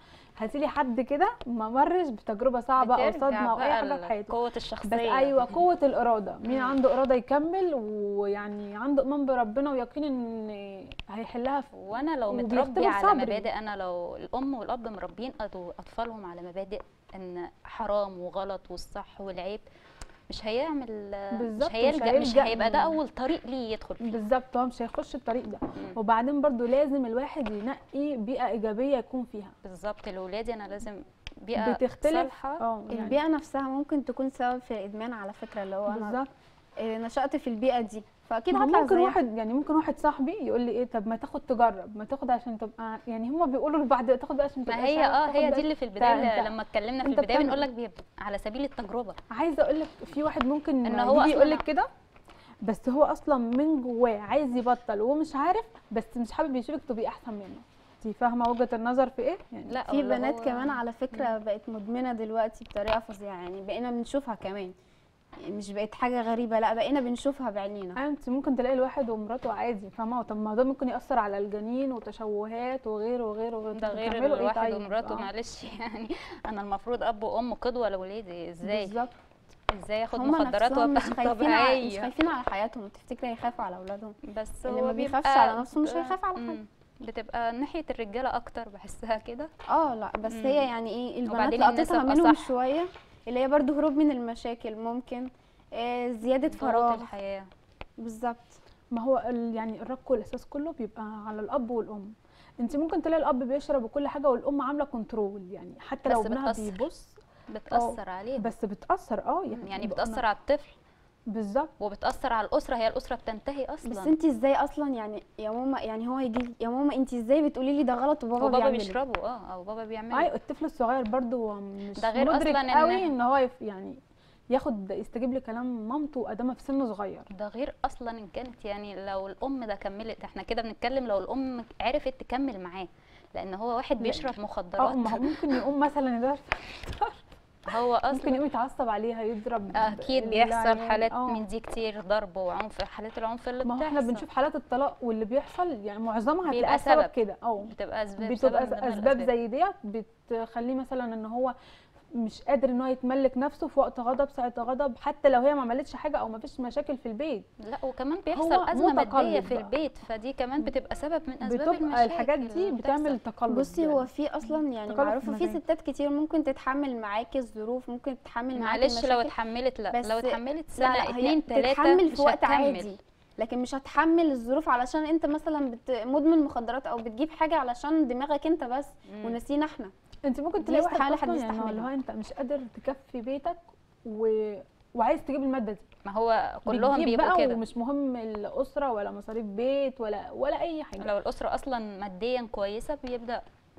هاتيلي حد كده ما مرش بتجربة صعبة أو صدمة أو أي حاجة في حياته. قوة بس الشخصية. أيوه قوة الإرادة. مين. عنده إرادة يكمل ويعني عنده إيمان بربنا ويقين إن هيحلها في وأنا لو متربي على صبري. مبادئ أنا لو الأم والأب مربين أط- أطفالهم على مبادئ إن حرام وغلط والصح والعيب مش هيعمل بالظبط، مش مش هيلجأ مش هيلجأ. هيبقى ده أول طريق ليه يدخل فيه. بالظبط هو مش هيخش الطريق ده. مم. وبعدين برضو لازم الواحد ينقي بيئة إيجابية يكون فيها. بالظبط لاولادي أنا لازم بيئة بتختلف. صالحة. آه يعني. البيئة نفسها ممكن تكون سبب في الإدمان على فكرة اللي هو أنا بالظبط. آه، نشأت في البيئة دي. فأكيد هطلع ممكن زيها. واحد يعني ممكن واحد صاحبي يقول لي إيه طب ما تاخد تجرب ما تاخد عشان تبقى يعني هما بيقولوا لبعض تاخد عشان تبقى ما هي آه هي. دي اللي في البداية لما اتكلمنا في البداية بنقول لك بيبقى على سبيل التجربة عايزة أقول لك في واحد ممكن إن هو يقول لك كده بس هو أصلا من جواه عايز يبطل ومش عارف بس مش حابب يشوفك تبقي أحسن منه انت فاهمة وجهة النظر في إيه يعني لا في بنات كمان على فكرة بقت مدمنة دلوقتي بطريقة فظيعة يعني بقينا بنشوفها كمان مش بقت حاجة غريبة لأ بقينا بنشوفها بعينينا. أيوة، أنت ممكن تلاقي الواحد ومراته عادي فاهمة؟ طب ما ده ممكن يأثر على الجنين وتشوهات وغيره وغيره وغيره. ده غير إيه الواحد طيب؟ ومراته آه. معلش. يعني أنا المفروض أب وأم قدوة لاولادي إزاي؟ بالظبط. إزاي ياخد مخدرات نفسهم مش وأبقى خايفين على مش خايفين على حياتهم. تفتكري هيخافوا على أولادهم؟ بس اللي ما بيخافش على نفسه مش هيخاف على حد. بتبقى ناحية الرجالة أكتر بحسها كده. آه لأ بس مم. هي يعني إيه البنات النسب منهم أصح. شوية. اللي هي برضو هروب من المشاكل ممكن آه زيادة فراغ. الحياة. بالظبط. ما هو ال- يعني الرك والاساس كله بيبقى على الأب والأم. أنت ممكن تلاقي الأب بيشرب وكل حاجة والأم عاملة كنترول يعني حتى لو بس ابنها بتأثر. بيبص بتأثر عليه بس بتأثر آه يعني يعني بتأثر على الطفل. بالظبط. وبتأثر على الأسرة هي الأسرة بتنتهي أصلا. بس انت إزاي أصلا يعني يا ماما يعني هو يجي يا ماما انت إزاي بتقولي لي ده غلط وبابا وبابا بيعمله؟ بيشربه آه أو بابا بيعمله. أي الطفل الصغير برضو مش ده غير مدرك أصلاً إن- قوي إن هو يف يعني ياخد يستجيب لكلام مامته ادامه في سن صغير. ده غير أصلا إن كانت يعني لو الأم ده كملت إحنا كده بنتكلم لو الأم عرفت تكمل معاه لأن هو واحد بيشرب آه مخدرات. ما هو ممكن يقوم مثلا يضرب هو ممكن أصلا يقوم يتعصب عليها يضرب أكيد ال- بيحصل حالات آه. من دي كتير ضرب وعنف حالات العنف اللي ما هو إحنا بتحصل بنشوف حالات الطلاق واللي بيحصل يعني معظمها هتلاقيها سبب. كده آه بتبقى أسباب بتبقى أسباب. زي ديت بتخليه مثلا إن هو مش قادر إن هو يتملك نفسه في وقت غضب ساعة غضب حتى لو هي ما عملتش حاجة أو ما فيش مشاكل في البيت لا وكمان بيحصل هو أزمة مادية في. البيت فدي كمان بتبقى سبب من أسباب بتبقى المشاكل الحاجات دي بتعمل. تقلب بصي هو يعني. في أصلا يعني معروفة في. ستات كتير ممكن تتحمل معاكي الظروف ممكن تتحمل معاكي معلش لو اتحملت لا بس لو اتحملت سنة لا اتنين تلاتة تتحمل مش في وقت هتكمل. عادي لكن مش هتحمل الظروف علشان أنت مثلا. مدمن مخدرات أو بتجيب حاجة علشان دماغك أنت بس. ونسينا إحنا انت ممكن تلاقي واحد أصلا حد يعني اللي يستحملها. هو انت مش قادر تكفي بيتك و... وعايز تجيب المادة دي. ما هو كلهم بيبقوا بقى كده. ومش مهم الأسرة ولا مصاريف بيت ولا ولا أي حاجة. لو الأسرة أصلا ماديا كويسة بيبدأ